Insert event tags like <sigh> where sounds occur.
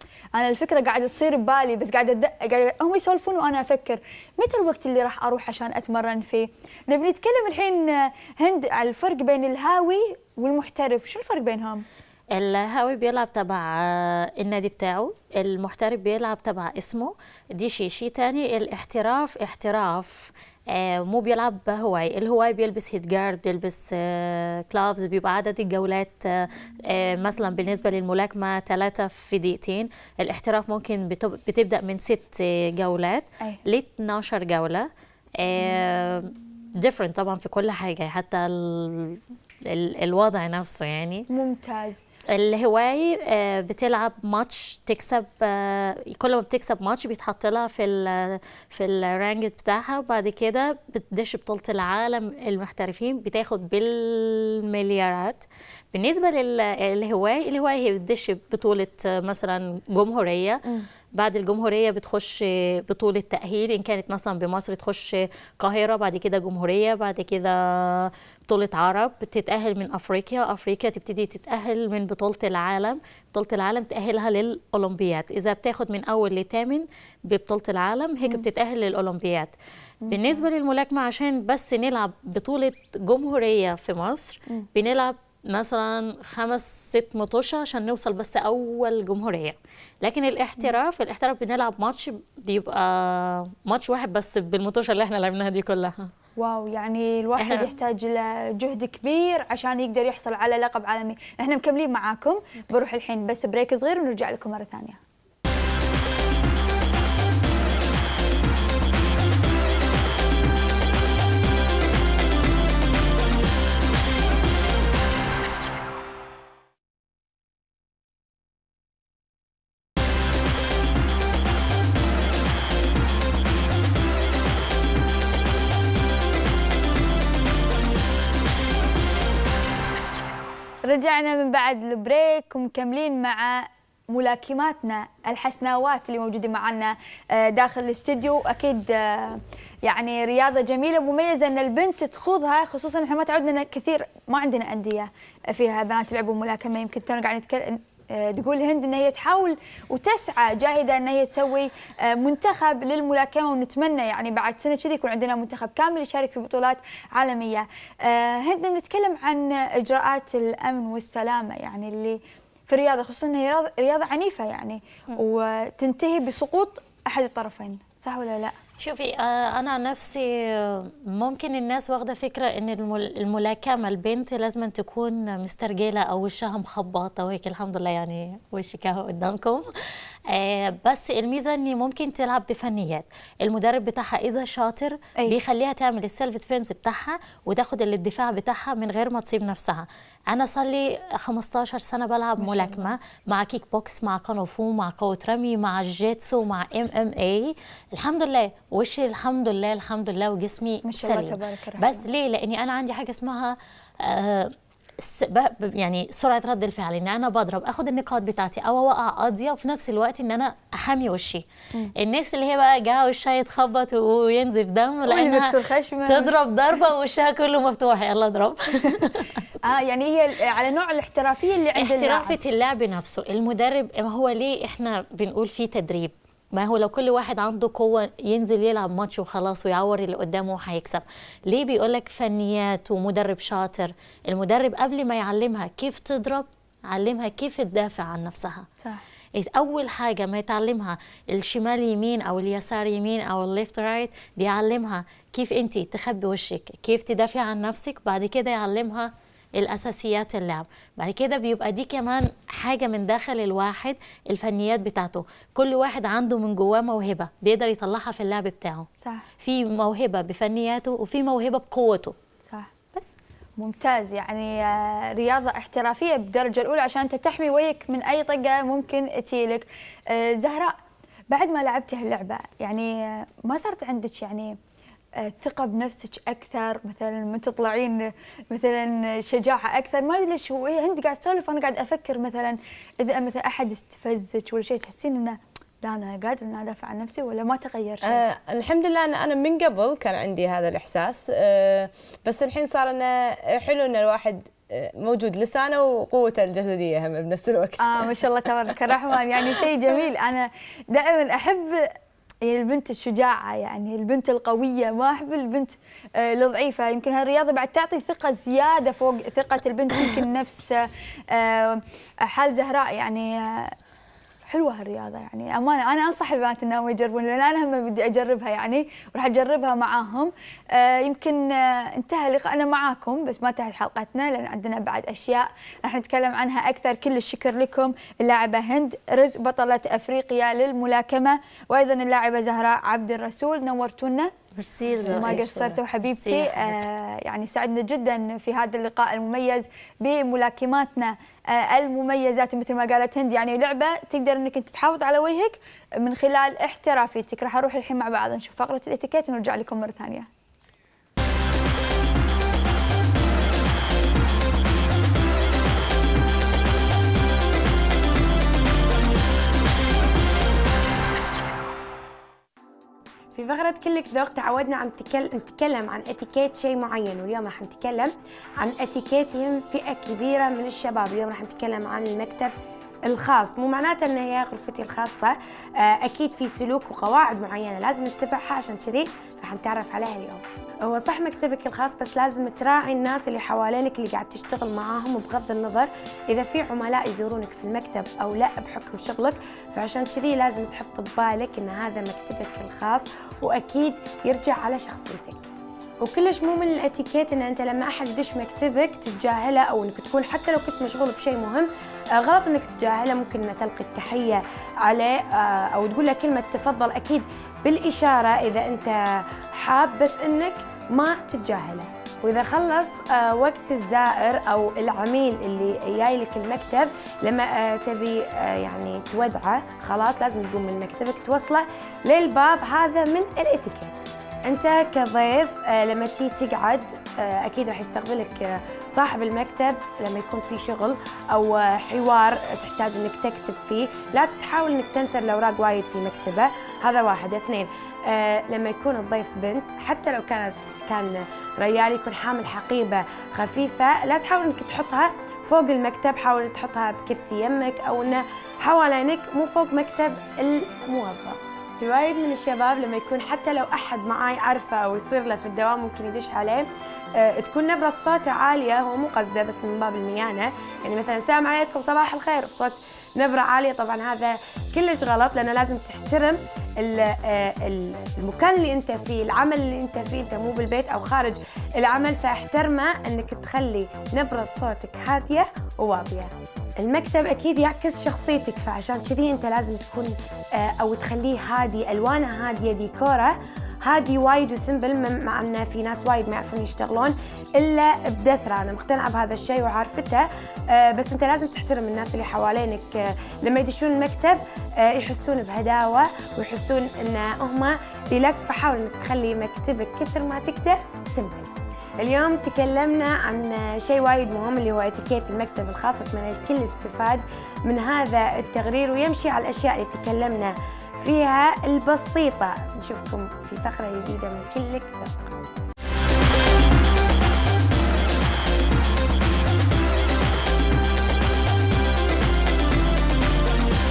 أنا الفكرة قاعدة تصير ببالي بس قاعدة هم يسولفون وأنا أفكر. متى الوقت اللي راح أروح عشان أتمرن فيه؟ نبي نتكلم الحين هند على الفرق بين الهاوي والمحترف. شو الفرق بينهم؟ الهاوي بيلعب تبع آه، النادي بتاعه. المحترف بيلعب تبع اسمه دي شيء شيء تاني الاحتراف احتراف. مو بيلعب هواي. الهواي بيلبس هيد جارد بيلبس آه، كلافز بيبقى عدد الجولات آه، آه، مثلا بالنسبة للملاكمة ثلاثة في دقيقتين. الاحتراف ممكن بتب- بتبدأ من ست آه، جولات. ل 12 جولة. ديفرنت طبعا في كل حاجة حتى ال ال الوضع نفسه يعني. ممتاز. الهواي آه، بتلعب ماتش تكسب آه، كل ما بتكسب ماتش بيتحط لها في ال في الرانجت بتاعها وبعد كده بتدش بطولة العالم المحترفين بتاخد بالمليارات. بالنسبة للهواي الهواي هي بتدش بطولة آه، مثلا جمهورية. بعد الجمهورية بتخش بطولة تأهيل إن كانت مثلا بمصر تخش قاهرة بعد كده جمهورية بعد كده بطولة عرب بتتأهل من أفريقيا أفريقيا تبتدي تتأهل من بطولة العالم. بطولة العالم تأهلها للأولمبياد. إذا بتاخد من أول لثامن ببطولة العالم هيك بتتأهل للأولمبياد. بالنسبة للملاكمة عشان بس نلعب بطولة جمهورية في مصر بنلعب مثلا خمس ست مطوشة عشان نوصل بس أول جمهورية. لكن الاحتراف الاحتراف بنلعب ماتش بيبقى ماتش واحد بس بالمطوشة اللي إحنا لعبناها دي كلها. واو يعني الواحد إحنا- يحتاج له جهد كبير عشان يقدر يحصل على لقب عالمي. إحنا مكملين معاكم بروح الحين بس بريك صغير ونرجع لكم مرة ثانية. رجعنا من بعد البريك ومكملين مع ملاكماتنا الحسناوات اللي موجودين معنا آه، داخل الاستديو. أكيد آه، يعني رياضة جميلة ومميزة إن البنت تخوضها خصوصا إحنا ما تعودنا كثير ما عندنا أندية فيها بنات يلعبوا ملاكمه يمكن تونا قاعد تقول هند إن هي تحاول وتسعى جاهدة إن هي تسوي منتخب للملاكمة ونتمنى يعني بعد سنة كذي يكون عندنا منتخب كامل يشارك في بطولات عالمية. هند بنتكلم عن إجراءات الأمن والسلامة يعني اللي في الرياضه خصوصا إنها رياضة عنيفة يعني وتنتهي بسقوط أحد الطرفين صح ولا لا شوفي آه، أنا نفسي ممكن الناس واخدة فكرة إن الملاكمة البنت لازم تكون مسترجلة أو وشها مخبط أو هيك الحمد لله يعني وشك اهو قدامكم. آه بس الميزة إني ممكن تلعب بفنيات. المدرب بتاعها اذا شاطر أي. بيخليها تعمل السيلف ديفنس بتاعها وتاخد الدفاع بتاعها من غير ما تصيب نفسها. أنا صار لي 15 سنة بلعب ملاكمة مع كيك بوكس مع كونغ مع قوه رمي مع جيتسو مع ام ام اي الحمد لله وشي الحمد لله الحمد لله وجسمي سليم. بس ليه؟ لأني أنا عندي حاجة اسمها آه يعني سرعة رد الفعل إن أنا بضرب آخد النقاط بتاعتي أو أوقع قاضيه وفي نفس الوقت إن أنا احمي وشي. الناس اللي هي بقى جا وشها يتخبط وينزف دم لأنها تضرب ضربة وشها كله مفتوح يلا اضرب. <laughs> آه يعني هي على نوع الاحترافية اللي عند احترافية اللعب نفسه المدرب هو ليه إحنا بنقول فيه تدريب؟ ما هو لو كل واحد عنده قوة ينزل يلعب ماتش وخلاص ويعور اللي قدامه هيكسب. ليه بيقولك فنيات ومدرب شاطر؟ المدرب قبل ما يعلمها كيف تضرب علمها كيف تدافع عن نفسها. صح. أول حاجة ما يتعلمها الشمال يمين أو اليسار يمين أو الليفت رايت بيعلمها كيف انت تخبي وشك كيف تدافع عن نفسك بعد كده يعلمها الأساسيات اللعب. بعد كده بيبقى دي كمان حاجة من داخل الواحد الفنيات بتاعته. كل واحد عنده من جواه موهبة بيقدر يطلعها في اللعب بتاعه. صح. في موهبة بفنياته وفي موهبة بقوته. صح. بس. ممتاز. يعني آه، رياضة احترافية بالدرجة الأولى عشان أنت تحمي وجهك من أي طقة ممكن تجيلك آه، زهراء بعد ما لعبتي هاللعبة يعني آه، ما صارت عندك يعني الثقة بنفسك أكثر مثلا لما تطلعين مثلا شجاعة أكثر ما أدري ليش هو هي عندي قاعد أسولف وأنا قاعد أفكر مثلا إذا مثلا أحد استفزك ولا شيء تحسين إنه لا أنا قادر إن أدافع عن نفسي ولا ما تغير شيء؟ آه الحمد لله أنا أنا من قبل كان عندي هذا الإحساس آه بس الحين صار إنه حلو إن الواحد آه، موجود لسانه وقوته الجسدية هم بنفس الوقت. آه ما شاء الله تبارك الرحمن يعني شيء جميل أنا دائما أحب يعني البنت الشجاعة يعني البنت القوية ما أحب البنت آه، الضعيفة. يمكن هالرياضة بعد تعطي ثقة زيادة فوق ثقة البنت يمكن نفس آه، حال زهراء يعني آه، حلوة هالرياضة يعني. أمانة أنا أنصح البنات إنهم يجربون لأن أنا هم بدي أجربها يعني وراح أجربها معاهم. آه يمكن آه انتهى لقاءنا معاكم بس ما انتهت حلقتنا لأن عندنا بعد أشياء. راح نتكلم عنها أكثر. كل الشكر لكم اللاعبة هند رز بطلة أفريقيا للملاكمة وأيضا اللاعبة زهراء عبد الرسول نورتونا. ميرسي ما قصرتوا حبيبتي آه يعني سعدنا جدا في هذا اللقاء المميز بملاكماتنا. آه المميزات مثل ما قالت هند يعني لعبة تقدر إنك أنت تحافظ على وجهك من خلال احترافيتك. راح أروح الحين مع بعض نشوف فقرة الإتيكيت ونرجع لكم مرة ثانية. في فقرة كلك ذوق تعودنا عن نتكلم عن اتيكيت شيء معين واليوم راح نتكلم عن اتيكيتهم فئة كبيرة من الشباب. اليوم راح نتكلم عن المكتب الخاص. مو معناته ان هي غرفتي الخاصة آه، أكيد في سلوك وقواعد معينة لازم نتبعها عشان كذي راح نتعرف عليها اليوم. هو صح مكتبك الخاص بس لازم تراعي الناس اللي حوالينك اللي قاعد تشتغل معاهم وبغض النظر إذا في عملاء يزورونك في المكتب أو لا بحكم شغلك. فعشان كذي لازم تحط ببالك إن هذا مكتبك الخاص وأكيد يرجع على شخصيتك. وكلش مو من الإتيكيت إن أنت لما أحد يدش مكتبك تتجاهله أو إنك تكون حتى لو كنت مشغول بشيء مهم غلط إنك تتجاهله ممكن تلقي التحية عليه آه أو تقول له كلمة تفضل. أكيد بالإشارة إذا أنت حاب بس إنك ما تتجاهله. وإذا خلص آه وقت الزائر أو العميل اللي جاي لك المكتب لما آه تبي يعني تودعه خلاص لازم تقوم من مكتبك توصله للباب هذا من الإتيكيت. أنت كضيف آه، لما تيجي تقعد آه، أكيد راح يستقبلك آه، صاحب المكتب لما يكون في شغل أو حوار تحتاج إنك تكتب فيه. لا تحاول إنك تنثر الأوراق وايد في مكتبه. هذا واحد. اثنين لما يكون الضيف بنت حتى لو كانت كان ريال يكون حامل حقيبة خفيفة لا تحاول إنك تحطها فوق المكتب. حاول تحطها بكرسي يمك أو إنه حوالينك مو فوق مكتب الموظف. في وايد من الشباب لما يكون حتى لو أحد معاي عارفه أو يصير له في الدوام ممكن يدش عليه آه، تكون نبرة صوته عالية هو مو قصده بس من باب الميانة. يعني مثلا السلام عليكم صباح الخير بصوت نبرة عالية. طبعا هذا كلش غلط لأنه لازم تحترم آه، ال- المكان اللي أنت فيه العمل اللي أنت فيه. أنت مو بالبيت أو خارج العمل فاحترمه أنك تخلي نبرة صوتك هادية وواطية المكتب أكيد يعكس شخصيتك فعشان كذي أنت لازم تكون آه، أو تخليه هادي ألوانه هادية ديكوره هادي وايد وسمبل مع ان في ناس وايد ما يعرفون يشتغلون إلا بدثرة. أنا مقتنعة بهذا الشيء وعارفته آه، بس أنت لازم تحترم الناس اللي حوالينك. آه، لما يدشون المكتب يحسون بهداوة ويحسون إن هم ريلاكس فحاول إنك تخلي مكتبك كثر ما تقدر سمبل اليوم تكلمنا عن شيء وايد مهم اللي هو اتيكيت المكتب الخاص اتمنى الكل استفاد من هذا التقرير ويمشي على الأشياء اللي تكلمنا فيها البسيطة. نشوفكم في فقرة جديدة من كلك ذوق